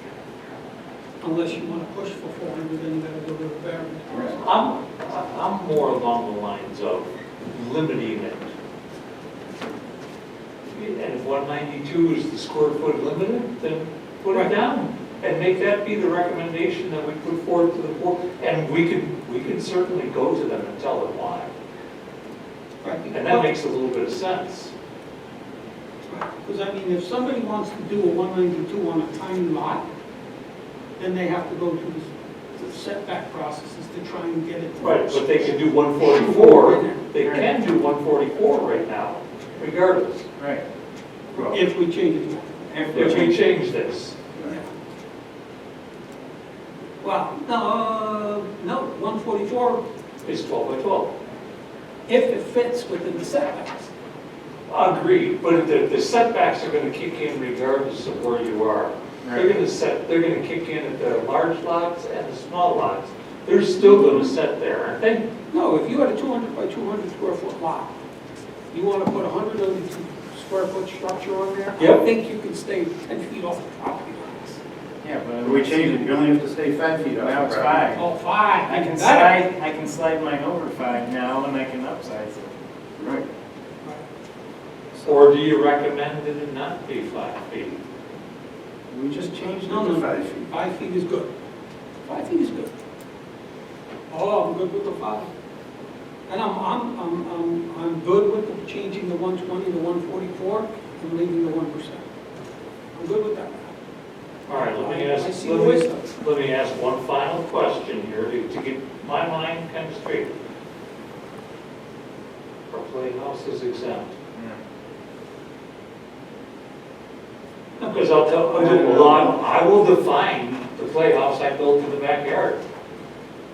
unless you wanna push for four hundred, then you gotta go to a variance. I'm, I'm more along the lines of limiting it. And if 192 is the square foot limited, then put it Right. down. And make that be the recommendation that we put forward to the board. And we can, we can certainly go to them and tell them why. Right. And that makes a little bit of sense. Because I mean, if somebody wants to do a one ninety-two on a tiny lot, then they have to go through the- the setback processes to try and get it. But they can do 144, they can do 144 right now, regardless, Right. Well, If we change it. if we change this. right. Well, no, uh, no, one forty-four, It's 12 by 12. if it fits within the setbacks. Agreed, but the the setbacks are going to kick in regardless of where you are. They're Right. going to set, they're going to kick in at the large lots and the small lots. They're still going to set there, aren't they? No, if you had a two hundred by two hundred square foot lot, you wanna put a hundred and two square foot structure on there? Yep. I think you can stay ten feet off the property lines. Yeah, but. But we changed it, you only have to stay five feet off. the Now it's property. five. Oh, five, I I can can that. slide, I can slide mine over five now and I can upsize it. Right. Or do you recommend that it not be five feet? We just changed it No, to no. five feet. Five feet is good. Five feet is good. Oh, I'm good with the five. And I'm, I'm, I'm, I'm, I'm good with the changing the one twenty to one forty-four and leaving the one percent. I'm good with that. All right, let me I- ask, I see the let me, wisdom. let me ask one final question here to to get my mind kind of straight. Are playhouses exempt? Because I'll tell, I will- well, I'm- I will define the playhouse I built in the backyard.